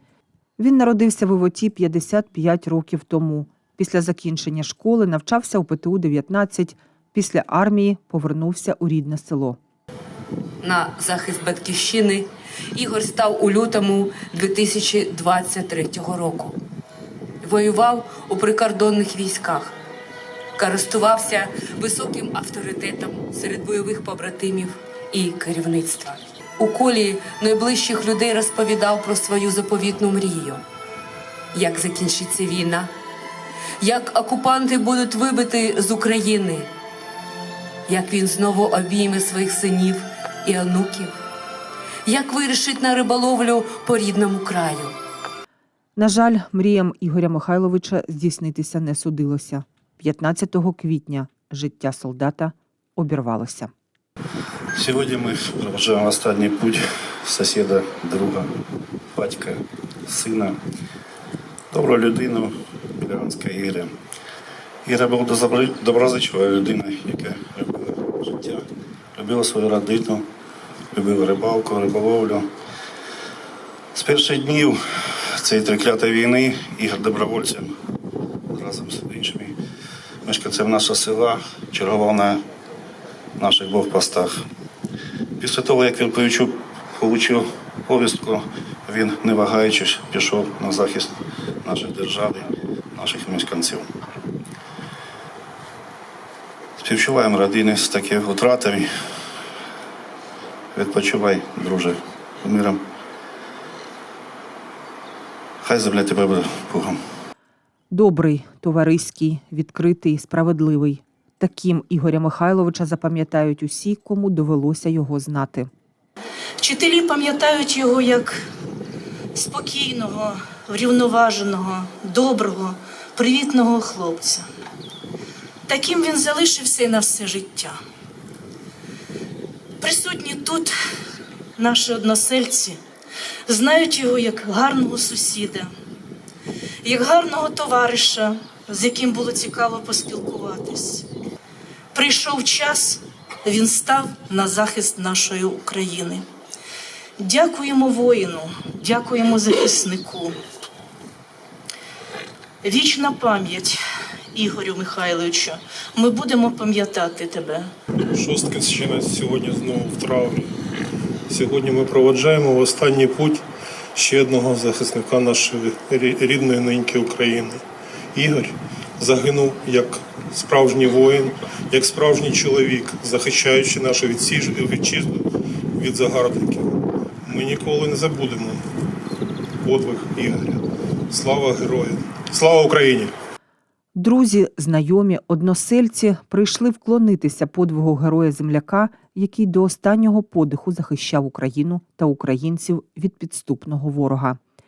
Він народився в Івоті 55 років тому. Після закінчення школи навчався у ПТУ 19 Після армії повернувся у рідне село. на захист батьківщини Ігор став у лютому 2023 року. Воював у прикордонних військах, користувався високим авторитетом серед бойових побратимів і керівництва. У колі найближчих людей розповідав про свою заповітну мрію, як закінчиться війна, як окупанти будуть вибити з України як він знову обійме своїх синів і онуків, як вирішить на риболовлю по рідному краю. На жаль, мріям Ігоря Михайловича здійснитися не судилося. 15 квітня життя солдата обірвалося. Сьогодні ми проважаємо останній путь сусіда, друга, батька, сина, добру людину Білянська Ігоря. Ігор був добро- доброзичлива людина, яка любила життя, любила свою родину, любила рибалку, риболовлю. З перших днів цієї триклятої війни Ігор добровольцем разом з іншими мешканцями нашого села чергував на наших блокпостах. Після того, як він получив, получив повістку, він, не вагаючись, пішов на захист нашої держави, наших мешканців. Співчуваємо родини з такими втратами. Відпочивай, друже, миром. Хай земля тебе буде Богом. Добрий, товариський, відкритий, справедливий. Таким Ігоря Михайловича запам'ятають усі, кому довелося його знати. Вчителі пам'ятають його як спокійного, врівноваженого, доброго, привітного хлопця. Таким він залишився і на все життя. Присутні тут наші односельці знають його як гарного сусіда, як гарного товариша, з яким було цікаво поспілкуватись. Прийшов час, він став на захист нашої України. Дякуємо воїну, дякуємо захиснику. Вічна пам'ять, Ігорю Михайловичу. Ми будемо пам'ятати тебе. Шосткинщина сьогодні знову в травмі. Сьогодні ми проводжаємо в останній путь ще одного захисника нашої рідної неньки України. Ігор загинув як справжній воїн, як справжній чоловік, захищаючи нашу вітчизну від загарбників. Ми ніколи не забудемо подвиг Ігоря. Слава героям! Слава Україні! Друзі, знайомі, односельці прийшли вклонитися подвигу героя земляка, який до останнього подиху захищав Україну та українців від підступного ворога.